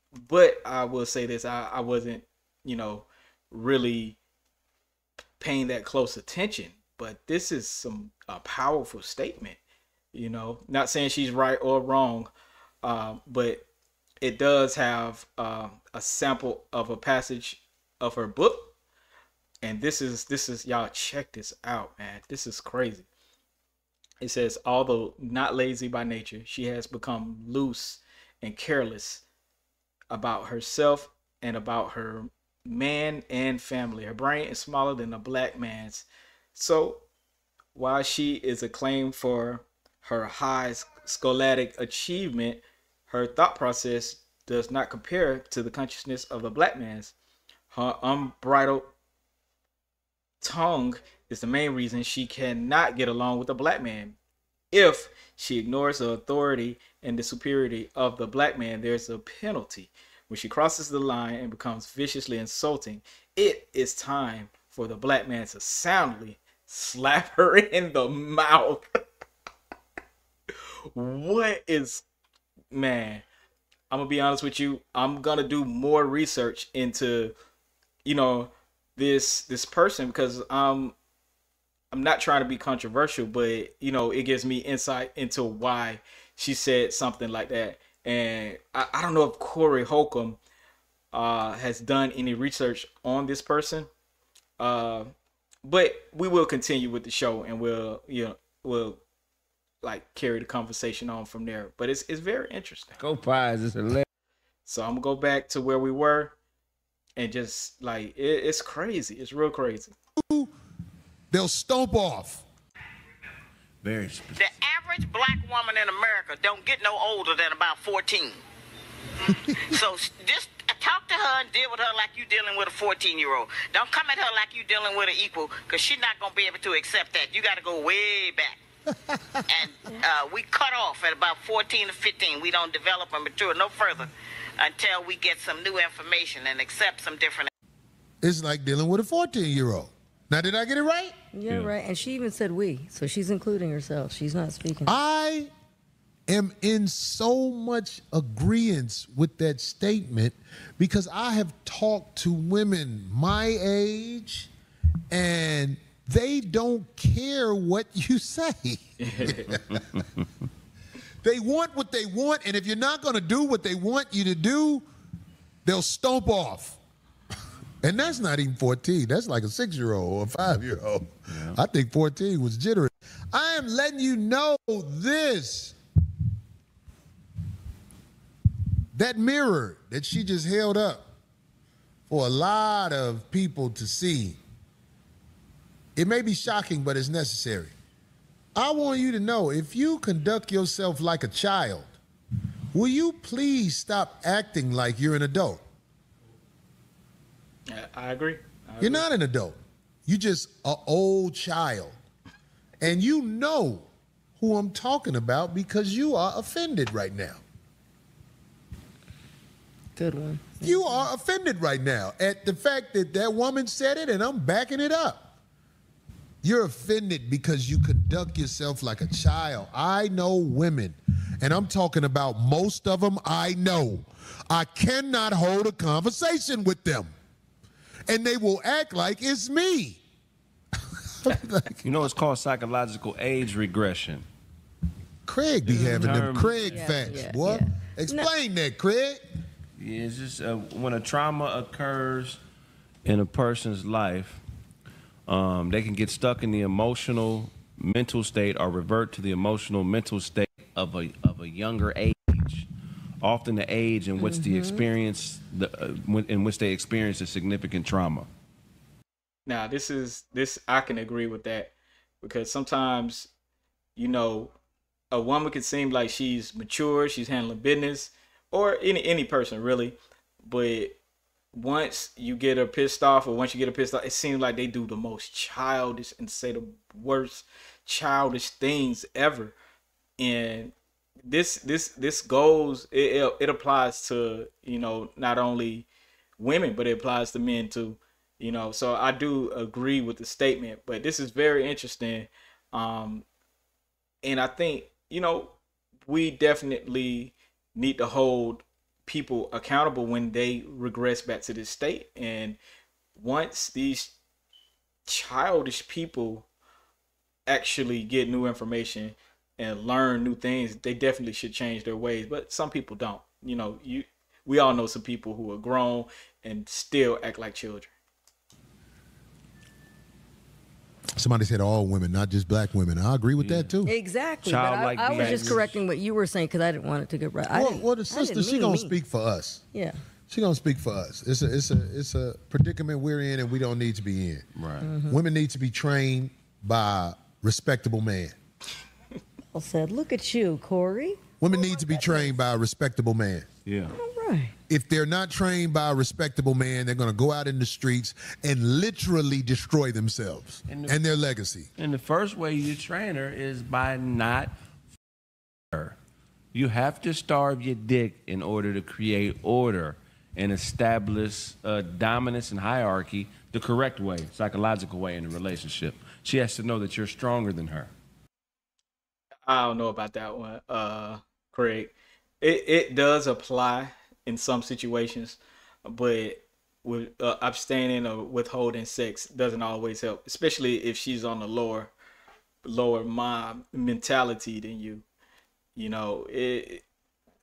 but I will say this: I, I wasn't, you know, really paying that close attention. But this is some a powerful statement. You know, not saying she's right or wrong, um, but it does have uh, a sample of a passage of her book, and this is this is y'all check this out, man. This is crazy. It says, although not lazy by nature, she has become loose and careless about herself and about her man and family. Her brain is smaller than a black man's. So, while she is acclaimed for her high scholastic achievement, her thought process does not compare to the consciousness of a black man's. Her unbridled tongue is the main reason she cannot get along with a black man. If she ignores the authority and the superiority of the black man, there's a penalty. When she crosses the line and becomes viciously insulting, it is time for the black man to soundly slap her in the mouth. what is, man? I'm gonna be honest with you. I'm gonna do more research into, you know, this this person because um I'm not trying to be controversial, but you know, it gives me insight into why she said something like that. And I, I don't know if Corey Holcomb uh, has done any research on this person. Uh, but we will continue with the show and we'll you know we'll like carry the conversation on from there. But it's it's very interesting. Go Pies. It's hilarious. So I'm gonna go back to where we were and just like it, it's crazy. It's real crazy. They'll stomp off. Very The average black woman in America don't get no older than about 14. so s- just uh, talk to her and deal with her like you're dealing with a 14 year old. Don't come at her like you're dealing with an equal because she's not going to be able to accept that. You got to go way back. and uh, we cut off at about 14 to 15. We don't develop and mature no further until we get some new information and accept some different It's like dealing with a 14 year old. Now, did I get it right? Yeah, Yeah. right. And she even said we, so she's including herself. She's not speaking. I am in so much agreement with that statement because I have talked to women my age and they don't care what you say. they want what they want, and if you're not going to do what they want you to do, they'll stomp off. And that's not even 14. That's like a six year old or a five year old. I think 14 was generous. I am letting you know this. That mirror that she just held up for a lot of people to see, it may be shocking, but it's necessary. I want you to know if you conduct yourself like a child, will you please stop acting like you're an adult? I, I agree. You're not an adult. You're just an old child. And you know who I'm talking about because you are offended right now. Good one. You are offended right now at the fact that that woman said it and I'm backing it up. You're offended because you conduct yourself like a child. I know women, and I'm talking about most of them I know. I cannot hold a conversation with them. And they will act like it's me. You know, it's called psychological age regression. Craig be having them Craig Yeah, facts, yeah, boy. yeah. Explain that, Craig. Yeah, it's just uh, when a trauma occurs in a person's life, um, they can get stuck in the emotional, mental state or revert to the emotional, mental state of a of a younger age. Often the age in which the experience, the, uh, in which they experience a significant trauma. Now this is this I can agree with that because sometimes, you know, a woman can seem like she's mature, she's handling business, or any any person really, but once you get her pissed off or once you get her pissed off, it seems like they do the most childish and say the worst childish things ever. And this this this goes it it, it applies to, you know, not only women, but it applies to men too. You know, so I do agree with the statement, but this is very interesting. Um and I think, you know, we definitely need to hold people accountable when they regress back to this state. And once these childish people actually get new information and learn new things, they definitely should change their ways. But some people don't. You know, you we all know some people who are grown and still act like children. Somebody said all women, not just black women. I agree with that too. Exactly. Childlike but I, I was just correcting what you were saying because I didn't want it to get right. I Well, didn't- well, the sister, she mean gonna me. speak for us. Yeah. She gonna speak for us. It's a it's a it's a predicament we're in and we don't need to be in. Right. Mm-hmm. Women need to be trained by respectable man. Well said. Look at you, Corey. Women need to be trained by a respectable man. Yeah. All right. If they're not trained by a respectable man, they're gonna go out in the streets and literally destroy themselves And and, their legacy. And the first way you train her is by not her. You have to starve your dick in order to create order and establish uh, dominance and hierarchy the correct way, psychological way in a relationship. She has to know that you're stronger than her. I don't know about that one, uh, Craig. It it does apply in some situations, but with uh, abstaining or withholding sex doesn't always help, especially if she's on the lower lower mind mentality than you. You know, it